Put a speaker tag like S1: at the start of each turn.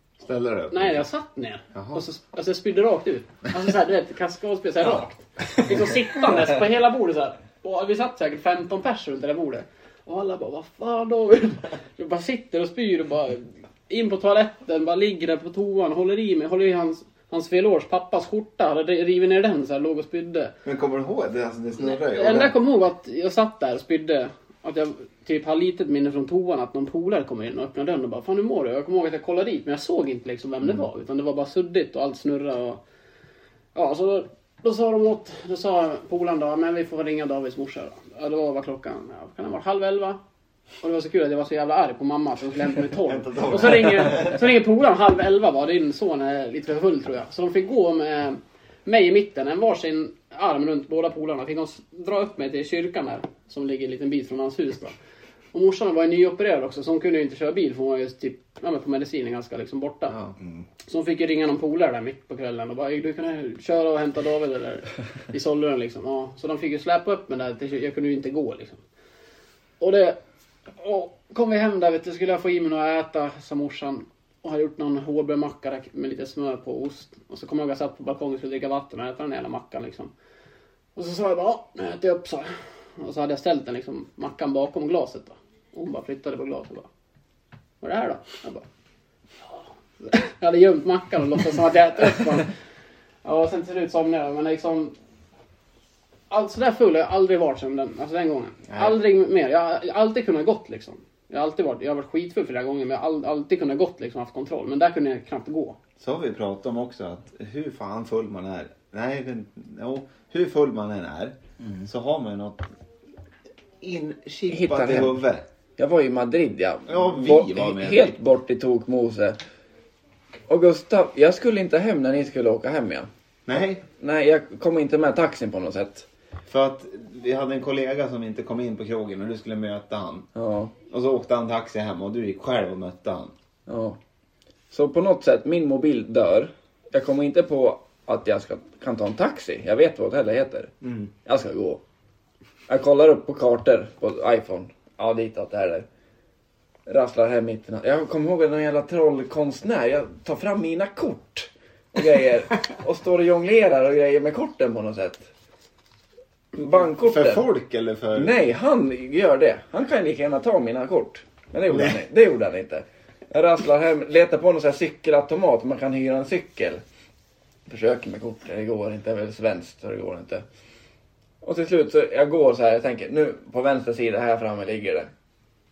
S1: Ställer du upp?
S2: Nej, jag satt ner.
S1: Jaha.
S2: Och så, alltså jag spydde rakt ut. Alltså såhär, du vet, kaskadspel såhär rakt. Liksom sittandes på hela bordet såhär. Och vi satt säkert 15 personer runt det där bordet. Och alla bara, vad fan David? Du bara sitter och spyr och bara in på toaletten, bara ligger där på toan, håller i mig, håller i hans, hans felårs pappas skjorta, hade rivit ner den såhär, låg och spydde.
S1: Men kommer du ihåg? Det, alltså, det snurrar ju.
S2: Det enda jag kommer ihåg var att jag satt där och spydde. Att jag typ har litet minne från toan att någon polare kommer in och öppnar dörren och bara Fan hur mår du? Jag kommer ihåg att jag Mm. kollade dit men jag såg inte liksom vem det var. Utan det var bara suddigt och allt snurrade och... Ja, så Då sa de något, då sa polaren då, men vi får ringa Davids morsa då. Ja, då var klockan, ja, kan det ha varit halv elva? Och det var så kul att jag var så jävla arg på mamma för hon skulle hämta mig tolv. Och så ringer, så ringer polaren halv elva var din son är lite för full tror jag. Så de fick gå med mig i mitten, en varsin arm runt båda polarna. Fick de s- dra upp mig till kyrkan där, som ligger en liten bit från hans hus då. Och morsan var ju nyopererad också så hon kunde ju inte köra bil för hon var ju typ, ja, men på medicinen ganska liksom borta.
S3: Ja.
S2: Så hon fick ju ringa någon polare där mitt på kvällen och bara du kan köra och hämta David eller i Solleren liksom. Ja, så de fick ju släpa upp mig där, till- jag kunde ju inte gå liksom. Och det... Och kom vi hem där vet du, skulle jag få i mig något att äta, sa morsan. Och hade gjort någon hårdbrödmacka där med lite smör på och ost. Och så kom jag och jag satt på balkongen och skulle dricka vatten och äta den jävla mackan liksom. Och så sa jag bara, "Ja, nu äter jag upp så. Och så hade jag ställt den liksom, mackan bakom glaset då. Och hon bara flyttade på glaset och bara. Vad är det här då? Jag bara, "Ja." jag hade gömt mackan och låtsats som att jag äter upp den. Ja, och sen till slut somnade jag. Men liksom, allt sådär full har jag aldrig varit sedan den, alltså den gången. Aldrig mer. Jag har alltid kunnat gått liksom. Jag har alltid varit, jag har varit skitfull flera gånger men jag har all, alltid kunnat gått liksom, haft kontroll. Men där kunde jag knappt gå.
S1: Så har vi pratat om också att hur fan full man är. Nej, men, jo, hur full man än är
S4: Mm.
S1: så har man ju något
S3: Hittar
S1: inchippat i
S3: hem.
S1: huvudet.
S3: Jag var i Madrid ja.
S1: Ja, vi
S3: Bort-
S1: var med.
S3: Helt bort i tokmose. Och Gustav, jag skulle inte hem när ni skulle åka hem igen.
S1: Nej,
S3: Nej, jag kom inte med taxin på något sätt.
S1: för att vi hade en kollega som inte kom in på krogen och du skulle möta han.
S3: Ja,
S1: Och så åkte han taxi hem och du gick själv och mötte han.
S3: ja. Så på något sätt, min mobil dör. Jag kommer inte på att jag ska, kan ta en taxi. Jag vet vad hotellet heter.
S1: Mm.
S3: Jag ska gå. Jag kollar upp på kartor på iPhone. Ja, ditåt, där där. Rasslar hem mitt i natten. Jag kommer ihåg någon jävla trollkonstnär. Jag tar fram mina kort och grejer. Och står och jonglerar och grejer med korten på något sätt. Bankkorten.
S1: För folk eller för...
S3: Nej, han gör det. Han kan ju lika gärna ta mina kort. Men det gjorde, han, inte. det gjorde han inte. Jag rasslar hem, letar på någon sån här cykelautomat, man kan hyra en cykel. Försöker med kortet, det går inte. Det är väl svenskt, så det går inte. Och till slut så, jag går så här, jag tänker nu på vänster sida, här framme ligger det.